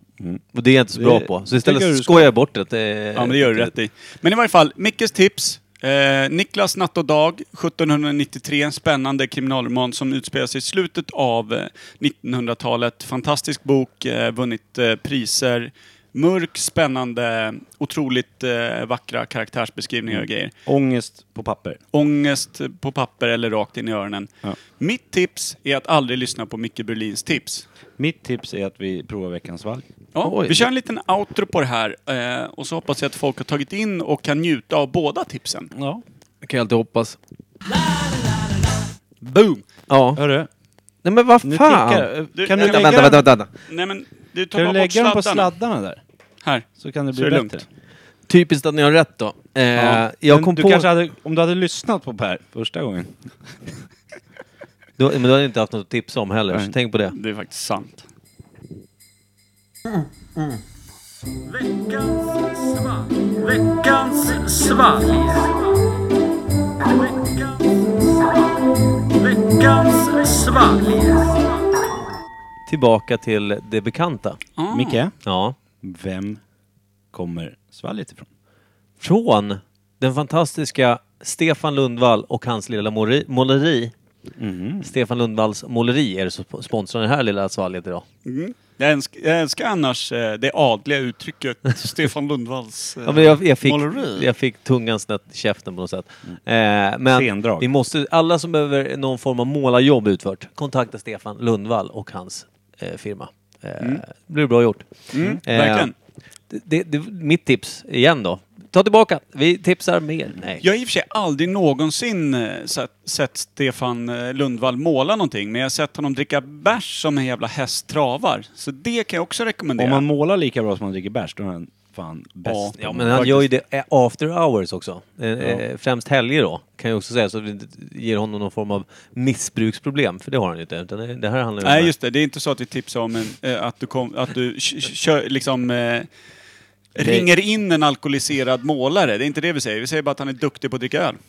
Och det är jag inte så Det- bra på. Så tycker jag istället du skojar jag bort det. eh, Ja, men det gör du rätt i. Men i varje fall, Mickes tips. Eh, Niklas Natt och Dag, 1793, en spännande kriminalroman som utspelar sig i slutet av eh, 1900-talet. Fantastisk bok, eh, vunnit eh, priser. Mörk, spännande, otroligt eh, vackra karaktärsbeskrivningar och grejer. Ångest på papper. Ångest på papper eller rakt in i öronen. Ja. Mitt tips är att aldrig lyssna på Micke Berlins tips. Mitt tips är att vi provar veckans valg. Ja, Oj. vi kör en liten outro på det här eh, och så hoppas jag att folk har tagit in och kan njuta av båda tipsen. Ja. Jag kan ju alltid hoppas. Boom! Ja. Hörru, Nej men vad nu fan! tickar Du, Kan du Vänta, lägga, vänta, den- vänta, vänta, vänta. Nej men, du tar Kan du bara bort lägga den sladdarna. på sladdarna där? Här. Så kan det Så bli är det bättre. Typiskt att ni har rätt då. Eh, Ja. Jag Men kom du på... kanske hade, om du hade lyssnat på Per första gången. Du, men du har inte haft något att tipsa om heller, så Nej. tänk på det. Det är faktiskt sant. Tillbaka till det bekanta. Ah. Micke, Ja. vem kommer svalget ifrån? Från den fantastiska Stefan Lundvall och hans lilla måleri. måleri. Mhm. Stefan Lundvalls måleri är det som sponsrar det här lilla svalget idag. Mm. Jag, älskar, jag älskar annars eh, det adliga uttrycket Stefan Lundvalls eh, Ja, men jag, jag, fick, måleri. jag fick tungan snett i käften på något sätt. Eh, men Sendrag. vi måste, alla som behöver någon form av målarjobb utfört, kontakta Stefan Lundvall och hans eh, firma. Eh, Det blir bra gjort. Eh, Mm. Verkligen. Det, det, det, mitt tips igen då. Ta tillbaka, vi tipsar mer. Nej. Jag har i och för sig aldrig någonsin eh, sett, sett Stefan eh, Lundvall måla någonting, men jag har sett honom dricka bärs som en jävla häst travar. Så det kan jag också rekommendera. Om man målar lika bra som man dricker bärs, då är han fan bäst. Ja, men han gör ju det eh, after hours också. Eh, eh, Främst helger då, kan jag också säga, så att vi inte ger honom någon form av missbruksproblem, för det har han ju inte. Utan det- det här handlar ju om- Nej, just det. Det är inte så att vi tipsar om en, eh, att du, kom, att du k- k- kör, liksom, eh, ringer in en alkoholiserad målare. Det är inte det vi säger. Vi säger bara att han är duktig på att dricka öl.